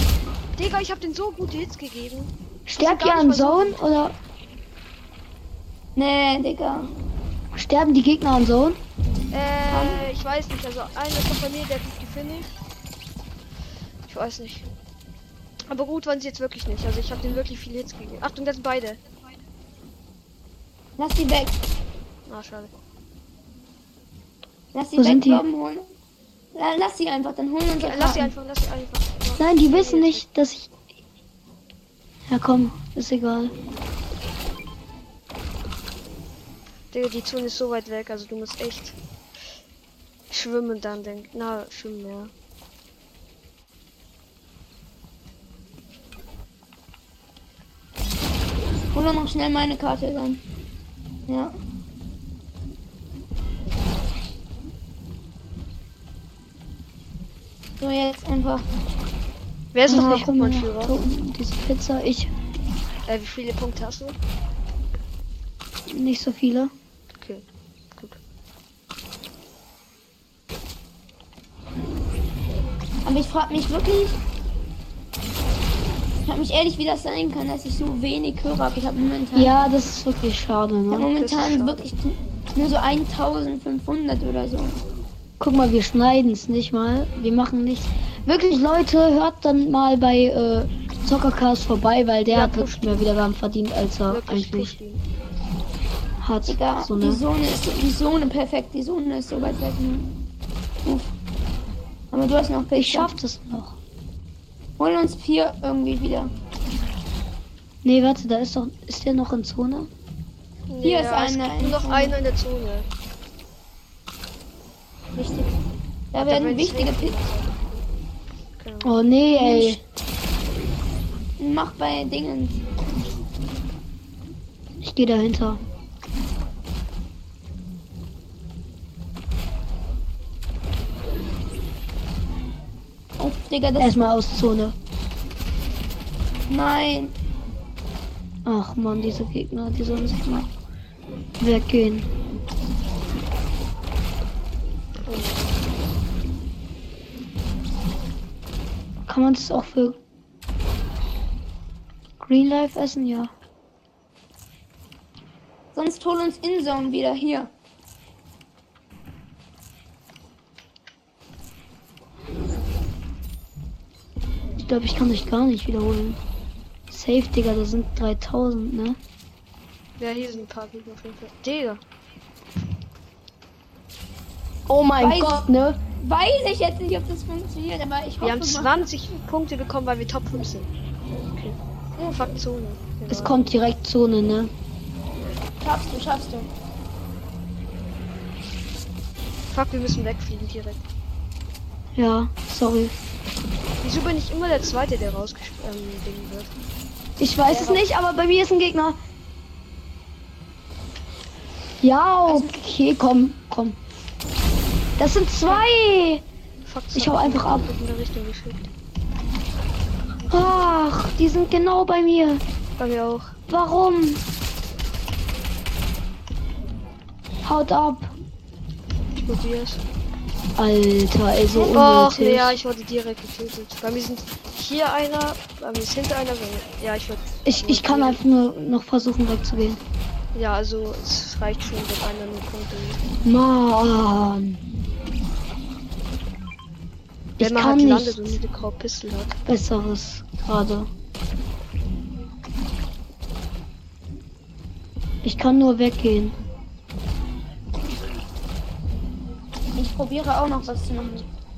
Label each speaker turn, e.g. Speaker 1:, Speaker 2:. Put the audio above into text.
Speaker 1: Digga, ich habe den so gute Hits gegeben.
Speaker 2: Sterbt
Speaker 1: gar
Speaker 2: ihr
Speaker 1: nicht
Speaker 2: an Zone
Speaker 1: versuchen.
Speaker 2: oder
Speaker 3: Nee, Digga.
Speaker 2: sterben die Gegner an Zone?
Speaker 1: Äh, ich weiß nicht. Also einer ist noch bei mir, der hat mich gefinisht. Ich weiß nicht. Aber gut waren sie jetzt wirklich nicht. Also ich habe den wirklich viele Hits gegeben. Achtung, das sind beide.
Speaker 3: Lass die weg.
Speaker 1: Na Ah, schade.
Speaker 3: Lass die
Speaker 2: Wo
Speaker 3: weg.
Speaker 2: sind die?
Speaker 3: Bomben holen. La- Lass sie einfach. Dann holen wir uns
Speaker 1: Ja, Äh, lass sie einfach, lass sie einfach. Ja.
Speaker 2: Nein, die wissen nicht, dass ich. Ja, komm, ist egal.
Speaker 1: Digga, die Zone ist so weit weg, also du musst echt schwimmen dann denken. Na, schwimmen, ja.
Speaker 3: Hol doch noch schnell meine Karte dann. Ja. So, jetzt einfach.
Speaker 1: Wer ist noch
Speaker 2: Ah,
Speaker 1: der
Speaker 2: komm, ja,
Speaker 1: Gruppenführer?
Speaker 2: gucken, Diese Pizza, ich.
Speaker 1: Äh, wie viele Punkte hast du?
Speaker 2: Nicht so viele.
Speaker 1: Okay, gut.
Speaker 3: Aber ich frage mich wirklich. Ich frage mich ehrlich, wie das sein kann, dass ich so wenig Hörer habe. Ich habe momentan, ich
Speaker 2: Ja, das ist wirklich schade,
Speaker 3: hab
Speaker 2: ne?
Speaker 1: das ist
Speaker 3: momentan wirklich nur so 1500 oder so.
Speaker 2: Guck mal, wir schneiden es nicht mal. Wir machen nichts. Wirklich, Leute, hört dann mal bei äh, Zockercast vorbei, weil der
Speaker 1: Ja,
Speaker 2: hat wirklich mehr Wiedergaben verdient, als er
Speaker 1: Wirklich
Speaker 2: eigentlich
Speaker 1: Pushkin.
Speaker 2: hat.
Speaker 3: Digga,
Speaker 2: So,
Speaker 3: die
Speaker 2: ne?
Speaker 3: Zone ist so, die Zone perfekt. Die Zone ist so weit weg. Ne? Uff. Aber du hast noch Pech.
Speaker 2: Ich schaff das noch.
Speaker 3: Hol uns vier irgendwie wieder.
Speaker 2: Nee, warte, da ist doch. Ist der noch in Zone?
Speaker 1: Ja,
Speaker 3: ist
Speaker 1: es
Speaker 3: einer
Speaker 1: gibt
Speaker 3: in
Speaker 1: nur noch
Speaker 3: der
Speaker 1: einer in der Zone.
Speaker 3: Wichtig. Da werden
Speaker 1: wird's
Speaker 3: wichtige Picks.
Speaker 2: Oh nee, ey.
Speaker 3: Mach bei Dingen.
Speaker 2: Ich gehe dahinter.
Speaker 3: Oh, Digga, das
Speaker 2: Erstmal aus Zone.
Speaker 3: Nein.
Speaker 2: Ach man, diese Gegner, die sollen sich mal weggehen. Kann man das auch für Green Life essen? Ja.
Speaker 3: Sonst hol uns Inzone wieder hier.
Speaker 2: Ich glaube, ich kann mich gar nicht wiederholen. Safe, Digga, da sind 3000, ne?
Speaker 1: Ja, hier sind ein paar Gegner auf jeden Fall. Digga.
Speaker 2: Oh mein
Speaker 3: Weiß-
Speaker 2: Gott, ne?
Speaker 3: Weiß ich jetzt nicht, ob das funktioniert, aber ich hoffe
Speaker 1: Wir haben
Speaker 3: mal.
Speaker 1: 20 Punkte bekommen, weil wir Top 5 sind. Okay. Oh, fuck Zone.
Speaker 2: Es
Speaker 1: Genau.
Speaker 2: kommt direkt Zone, ne?
Speaker 3: Schaffst du, schaffst du.
Speaker 1: Fuck, wir müssen wegfliegen direkt.
Speaker 2: Ja, sorry.
Speaker 1: Wieso bin ich immer der Zweite, der rausgespielt ähm, wird?
Speaker 2: Ich weiß es nicht, aber bei mir ist ein Gegner. Ja, okay, komm, komm. Das sind zwei.
Speaker 1: Fuck, das
Speaker 2: Ich
Speaker 1: hat
Speaker 2: hau
Speaker 1: mich
Speaker 2: einfach ab.
Speaker 1: In der Richtung geschickt.
Speaker 2: Ach, die sind genau bei mir.
Speaker 1: Bei mir auch.
Speaker 2: Warum? Haut ab.
Speaker 1: Ich probier's.
Speaker 2: Alter, also
Speaker 1: Och,
Speaker 2: unnötig.
Speaker 1: nee, ja, ich wurde direkt getötet. Bei mir sind hier einer, bei mir ist hinter einer. Bei mir, ja, ich wurde.
Speaker 2: ich, ich kann einfach nur noch versuchen wegzugehen.
Speaker 1: Ja, also es reicht schon, wenn einer nur Punkte.
Speaker 2: Mann. Ich
Speaker 1: Wenn man
Speaker 2: kann
Speaker 1: halt landet und
Speaker 2: nichts
Speaker 1: eine graue Pistole hat.
Speaker 2: Besseres gerade. Ich kann nur weggehen.
Speaker 3: Ich probiere auch noch was zu machen.